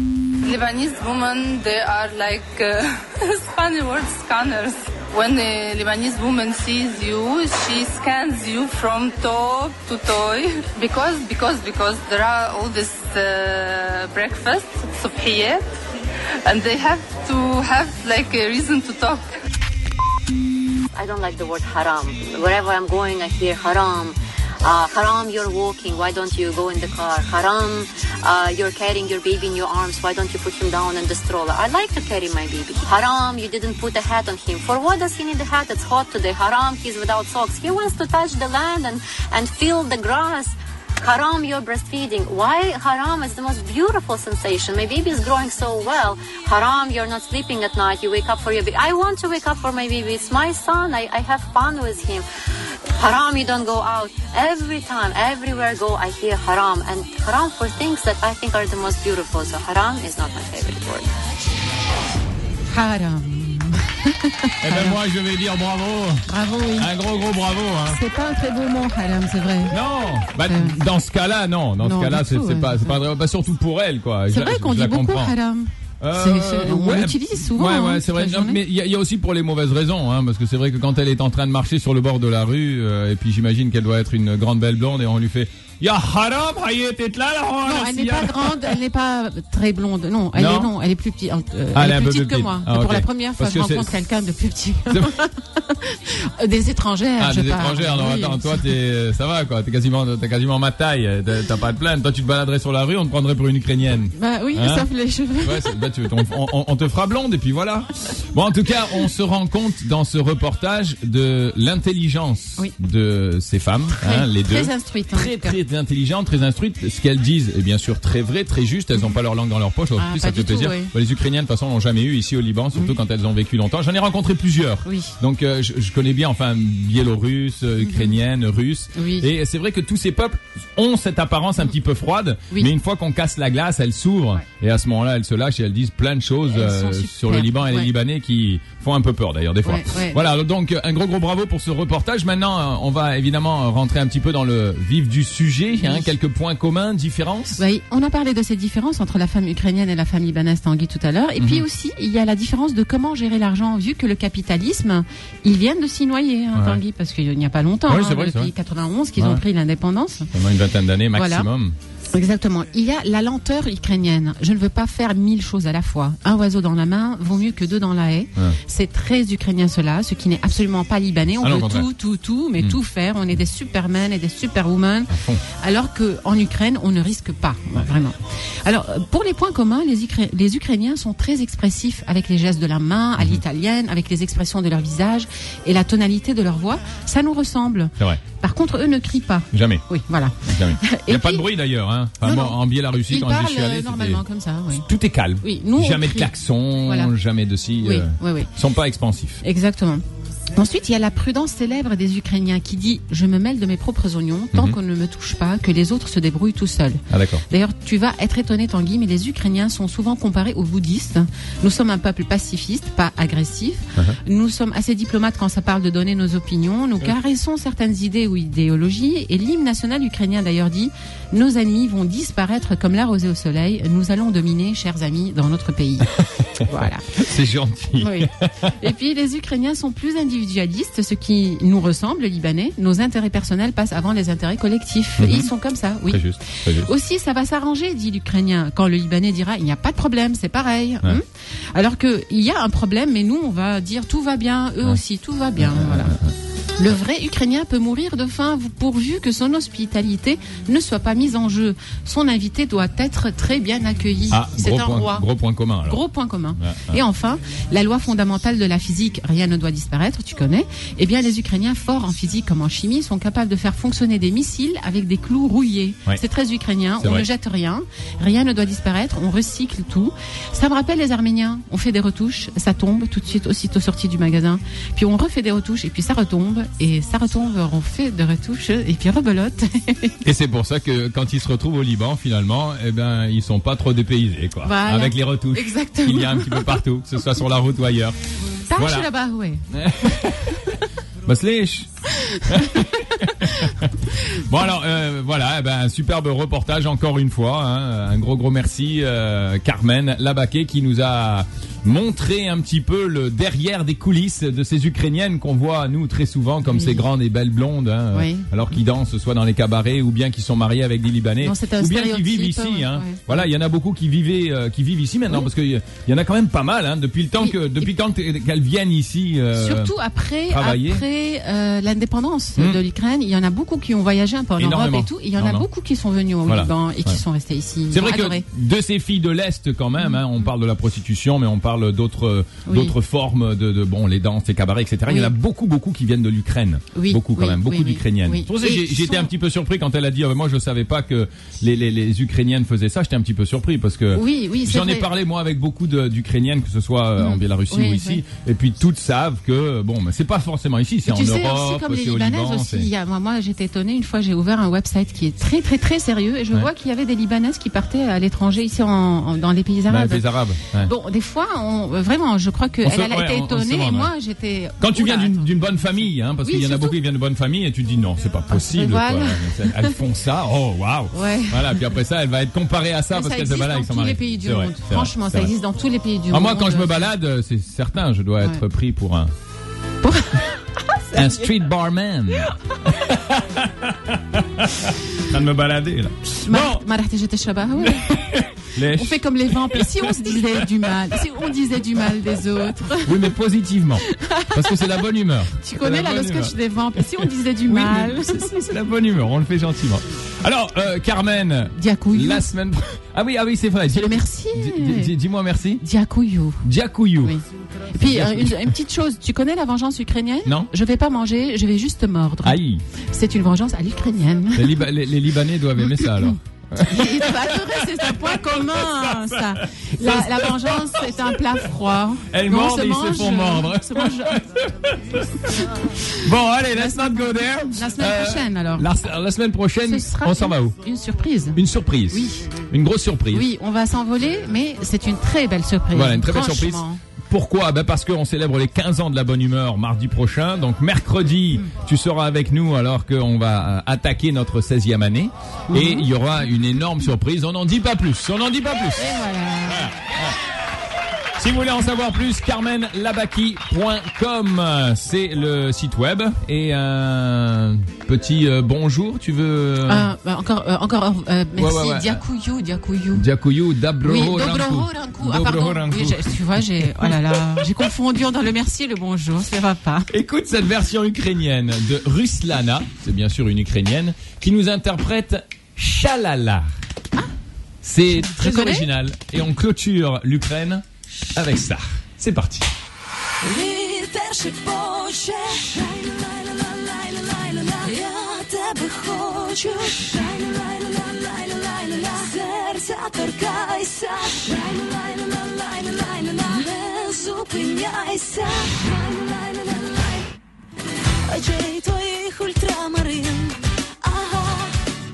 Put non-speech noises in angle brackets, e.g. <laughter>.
Lebanese women, they are like, uh, <laughs> funny word, scanners. When a Lebanese woman sees you, she scans you from top to toe. <laughs> Because, because, because there are all this uh, breakfast, subhiyat, and they have to have like a reason to talk. I don't like the word haram. Wherever I'm going, I hear haram. Uh, haram, you're walking. Why don't you go in the car? Haram, uh, you're carrying your baby in your arms. Why don't you put him down in the stroller? I like to carry my baby. Haram, you didn't put a hat on him. For what does he need a hat? It's hot today. Haram, he's without socks. He wants to touch the land and, and feel the grass. Haram, you're breastfeeding. Why haram is the most beautiful sensation? My baby is growing so well. Haram, you're not sleeping at night. You wake up for your baby. I want to wake up for my baby. It's my son. I, I have fun with him. Haram, you don't go out. Every time, everywhere I go, I hear haram. And haram for things that I think are the most beautiful. So haram is not my favorite word. Haram. Eh ben moi je vais dire bravo, Bravo, oui. un gros gros bravo. Hein. C'est pas un très beau mot, Haram, c'est vrai. Non, bah, Euh. dans ce cas-là non, dans Non, ce cas-là du c'est tout, c'est ouais. pas, c'est pas vrai. Bah, surtout pour elle quoi. Je C'est la- vrai je- qu'on je dit la beaucoup comprends. Haram. Euh, C'est- c'est- on ouais, l'utilise souvent, Ouais, ouais, hein, c'est vrai. toute la Non, journée. mais il y, a- il y a aussi pour les mauvaises raisons, hein, parce que c'est vrai que quand elle est en train de marcher sur le bord de la rue, euh, et puis j'imagine qu'elle doit être une grande belle blonde, et on lui fait Ya haram, hayet et là, là, oh, Non, là, elle si, n'est pas hein. grande, elle n'est pas très blonde. Non, elle Non. est non, elle est plus petite. euh, Ah, elle elle est est un plus peu petite plus que petite. moi. Ah, Et Pour ok. la première fois, Parce je que c'est- rencontre quelqu'un de plus petit. C'est- <laughs> des étrangères. Ah, je des parle. étrangères, non, Oui. attends, toi, t'es, euh, ça va, quoi, t'es quasiment, t'as quasiment ma taille, euh, t'as- t'as pas de plainte. Toi, tu te baladerais sur la rue, on te prendrait pour une ukrainienne. Bah oui, Hein sauf les cheveux. Ouais, c'est- bah, tu- on, on- on te fera blonde et puis voilà. Bon, en tout cas, on se rend compte dans ce reportage de l'intelligence Oui. de ces femmes, hein, les deux. Très instruite. en Très, tout cas. très intelligentes, très instruites. Ce qu'elles disent est bien sûr très vrai, très juste. Elles n'ont pas leur langue dans leur poche. En Ah, plus, pas ça fait du tout, plaisir. oui. Bah, les Ukrainiens, de toute façon, n'ont jamais eu ici au Liban, surtout quand elles ont vécu longtemps. J'en ai rencontré plusieurs. Oui. Mhm. Donc, euh, je, je connais bien, enfin, biélorusse, euh, ukrainienne, russe. Oui. Et c'est vrai que tous ces peuples ont cette apparence un petit peu froide. Oui. Mais une fois qu'on casse la glace, elles s'ouvrent. Et à ce moment-là, elles se lâchent et elles disent plein de choses Elles euh, sont super. sur le Liban et les Ouais. Libanais qui font un peu peur d'ailleurs, des fois. Ouais, ouais. Voilà. Voilà, donc euh, un gros gros bravo pour ce reportage. Maintenant, euh, on va évidemment euh, rentrer un petit peu dans le vif du sujet. Hein, quelques points communs, différences. Oui, on a parlé de cette différence entre la femme ukrainienne et la femme libanaise Tanguy tout à l'heure. Et Mhm. puis aussi, il y a la différence de comment gérer l'argent, vu que le capitalisme, ils viennent de s'y noyer, hein, Ouais. Tanguy, parce qu'il n'y a pas longtemps, hein, Oui, c'est vrai, c'est vrai. depuis 91 qu'ils ont Ouais. pris l'indépendance. Pendant une vingtaine d'années maximum. Exactement. Il y a la lenteur ukrainienne. Je ne veux pas faire mille choses à la fois. Un oiseau dans la main vaut mieux que deux dans la haie. Ouais. C'est très ukrainien cela, ce qui n'est absolument pas libanais. On Ah non, au veut contraire. tout, tout, tout, mais Mm. tout faire. On est des supermen et des superwomen. fond. Alors que en Ukraine, on ne risque pas, vraiment. Alors, euh, pour les points communs, les, Ukra- les Ukrainiens sont très expressifs avec les gestes de la main, Hmm. à l'italienne, avec les expressions de leur visage et la tonalité de leur voix. Ça nous ressemble. C'est vrai. Par contre, eux ne crient pas. Jamais. Oui, voilà. jamais. Il n'y a Et pas de puis- bruit d'ailleurs. Hein. Enfin, Non, moi, non. En Biélorussie, Ils quand j'y parlent suis allé, euh, c'était- normalement comme ça, oui. tout est calme. Oui, nous, on jamais de crie. klaxon, Voilà. jamais de si. Oui, euh, oui, oui. Ils sont pas expansifs. Exactement. Ensuite, il y a la prudence célèbre des Ukrainiens qui dit Je me mêle de mes propres oignons tant Mhm. qu'on ne me touche pas, que les autres se débrouillent tout seuls. Ah d'accord. <laughs> D'ailleurs, tu vas être étonné, Tanguy, mais les Ukrainiens sont souvent comparés aux bouddhistes. Nous sommes un peuple pacifiste, pas agressif. Ah Nous sommes assez diplomates quand ça parle de donner nos opinions. Ah. Nous caressons certaines idées ou idéologies. Et l'hymne national ukrainien, d'ailleurs, dit Nos ennemis vont disparaître comme la rosée au soleil. Nous allons dominer, chers amis, dans notre <laughs> pays. voilà. C'est gentil. Oui. Et puis les Ukrainiens sont plus individualistes, ce qui nous ressemble, les Libanais. Nos intérêts personnels passent avant les intérêts collectifs. Mhm. Ils sont comme ça, oui. Très juste. Très juste. Aussi, ça va s'arranger, dit l'Ukrainien, quand le Libanais dira il n'y a pas de problème, c'est pareil. Ouais. Hmm Alors que il y a un problème, mais nous on va dire tout va bien, eux Ouais. aussi tout va bien. voilà. Le vrai Ukrainien peut mourir de faim pourvu que son hospitalité ne soit pas mise en jeu. Son invité doit être très bien accueilli. Ah, c'est gros un point, roi. gros point commun. Alors. Gros point commun. Ouais, ouais. Et enfin, la loi fondamentale de la physique, rien ne doit disparaître, tu connais. Eh bien, les Ukrainiens, forts en physique comme en chimie, sont capables de faire fonctionner des missiles avec des clous rouillés. Ouais. C'est très ukrainien. C'est on vrai. ne jette rien. Rien ne doit disparaître. On recycle tout. Ça me rappelle les Arméniens. On fait des retouches, ça tombe tout de suite, aussitôt sorti du magasin. Puis on refait des retouches et puis ça retombe. Et ça retombe, on fait des retouches et puis rebelote. <laughs> Et c'est pour ça que quand ils se retrouvent au Liban, finalement, eh ben, ils sont pas trop dépaysés, quoi. Voilà. Avec les retouches. Exactement. Il y a un petit peu partout, que ce soit sur la route ou ailleurs. Tarche Voilà. là-bas, ouais. Bah, <laughs> Maslich. bon alors euh, voilà, eh ben, un superbe reportage encore une fois. hein. Un gros gros merci euh, Carmen Labaquet qui nous a montré un petit peu le derrière des coulisses de ces Ukrainiennes qu'on voit nous très souvent comme Oui. ces grandes et belles blondes, hein, Oui. euh, alors qu'ils dansent soit dans les cabarets ou bien qui sont mariés avec des Libanais, Non, c'est un ou bien qui vivent stéréotype, ici. ouais, hein. ouais. Voilà, il y en a beaucoup qui vivaient, euh, qui vivent ici maintenant parce qu'il y en a quand même pas mal hein, depuis le temps Oui. que depuis quand qu'elles viennent ici. euh, Surtout après, travailler. après euh, l'indépendance Hmm. de l'Ukraine, il y en a beaucoup qui ont voyagé un peu en Europe Énormément. et tout. et Il y en Non, a non. beaucoup qui sont venus au Voilà. Liban et qui Ouais. sont restés ici. Ils C'est ont vrai adoré. que de ces filles de l'Est quand même, hein, on parle de la prostitution, mais on parle d'autres euh, Oui. d'autres formes de, de bon les danses, les cabarets, etc. Il y en a Oui. beaucoup beaucoup qui viennent de l'Ukraine, Oui, beaucoup quand oui, même, beaucoup oui, oui, d'Ukrainiennes. oui. C'est pour ça que Et j'ai- qui J'étais sont- un petit peu surpris quand elle a dit Ah, moi je savais pas que les, les, les Ukrainiennes faisaient ça. J'étais un petit peu surpris parce que Oui, oui, c'est Euh, j'en ai vrai. Mm. parlé moi avec beaucoup de- d'Ukrainiennes que ce soit euh, en Biélorussie Oui, ou ici, oui. et puis toutes savent que bon, mais c'est pas forcément ici, c'est en tu sais aussi Europe, comme les c'est au Libanaises Liban. aussi. c'est- il y a- moi, moi j'étais étonnée une fois j'ai ouvert un website qui est très très très sérieux et je Ouais. vois qu'il y avait des Libanaises qui partaient à l'étranger ici en, en- dans les pays Bah, arabes. les Arabes. ouais. Bon, des fois, on, on- euh, vraiment, je crois On qu'elle se- elle a ouais, été on- on se étonnée et demande, moi j'étais. Quand tu Oula, viens d'une attends. d'une bonne famille, hein, parce Oui, qu'il y en a surtout. Ah, bah beaucoup qui viennent de bonne famille, et tu te dis non, c'est pas possible. Voilà. quoi. Elles font ça, oh waouh. Ouais. Voilà, puis après ça, elle va être comparée à ça Mais parce Ça qu'elle se existe balade dans avec son tous mari. les pays du C'est vrai, monde. c'est vrai, Franchement, c'est ça vrai. existe dans tous les pays du Ah, monde. moi, quand je me balade, euh, c'est certain, je dois être Ouais. Ah, pris pour un. Pour- un street <laughs> barman. en train de me balader, là. Ma- Bon, ma rahta jeta <laughs> shabah, ouais. les- On fait comme les vampires. Si on se disait du mal, si on disait du mal des <laughs> autres. oui, mais positivement. Parce que c'est la bonne humeur. <laughs> Tu connais la, bonne le humeur. sketch des vampires. Si on disait du Oui, mal. mais c'est- c'est c'est la bonne humeur, on le fait gentiment. Alors, euh, Carmen, Diakouyu. la semaine. <laughs> Ah oui, ah oui, c'est vrai. C'est le merci. Di- di- di- Dis-moi merci. Diakouyu. Diakouyou. Oui. Et puis, euh, une, une petite chose. Tu connais la vengeance ukrainienne Non. Je vais pas manger, je vais juste te mordre. Aïe, C'est une vengeance à l'ukrainienne. <laughs> les, Liba- les- les Libanais doivent aimer ça alors. Il va adorer, c'est un point <laughs> commun, ça. La, la vengeance, c'est un plat froid. Elle Mais on mord se et ils se mange, font mordre. on se mange <laughs> Bon, allez, let's not go there. la semaine Euh, prochaine, alors. La, la semaine prochaine, Ce sera on s'en va où une surprise. Une surprise. Oui. Une grosse surprise. Oui, on va s'envoler, mais c'est une très belle surprise. Voilà, une très belle surprise. Franchement. Pourquoi ben Parce qu'on célèbre les 15 ans de la bonne humeur mardi prochain. Donc mercredi, Hmm. tu seras avec nous alors qu'on va euh, attaquer notre 16e année. Hmm. Et il y aura une énorme surprise. On n'en dit pas plus. On n'en dit pas plus. Si vous voulez en savoir plus, carmenlabaki.com, euh, c'est le site web. Et un petit euh, bonjour, tu veux Ah, bah, encore, euh, encore, euh, Ouais, merci. ouais, ouais. Diakouyou, Diakouyou. Diakouyou Oui, Dabroho Dobroho Rankou. Rankou. Ah, Dobroho pardon. Rankou. Oui, j'ai- tu vois, j'ai, oh là là, j'ai confondu entre le merci et le bonjour, ça va pas. Écoute cette version ukrainienne de Ruslana, c'est bien sûr une ukrainienne, qui nous interprète Chalala. C'est très connais. original. Et on clôture l'Ukraine avec ça. C'est parti. Вітер шепоче, я тебе хочу, серця торкайся, не зупиняйся, очей твоїх ультрамарин, ага,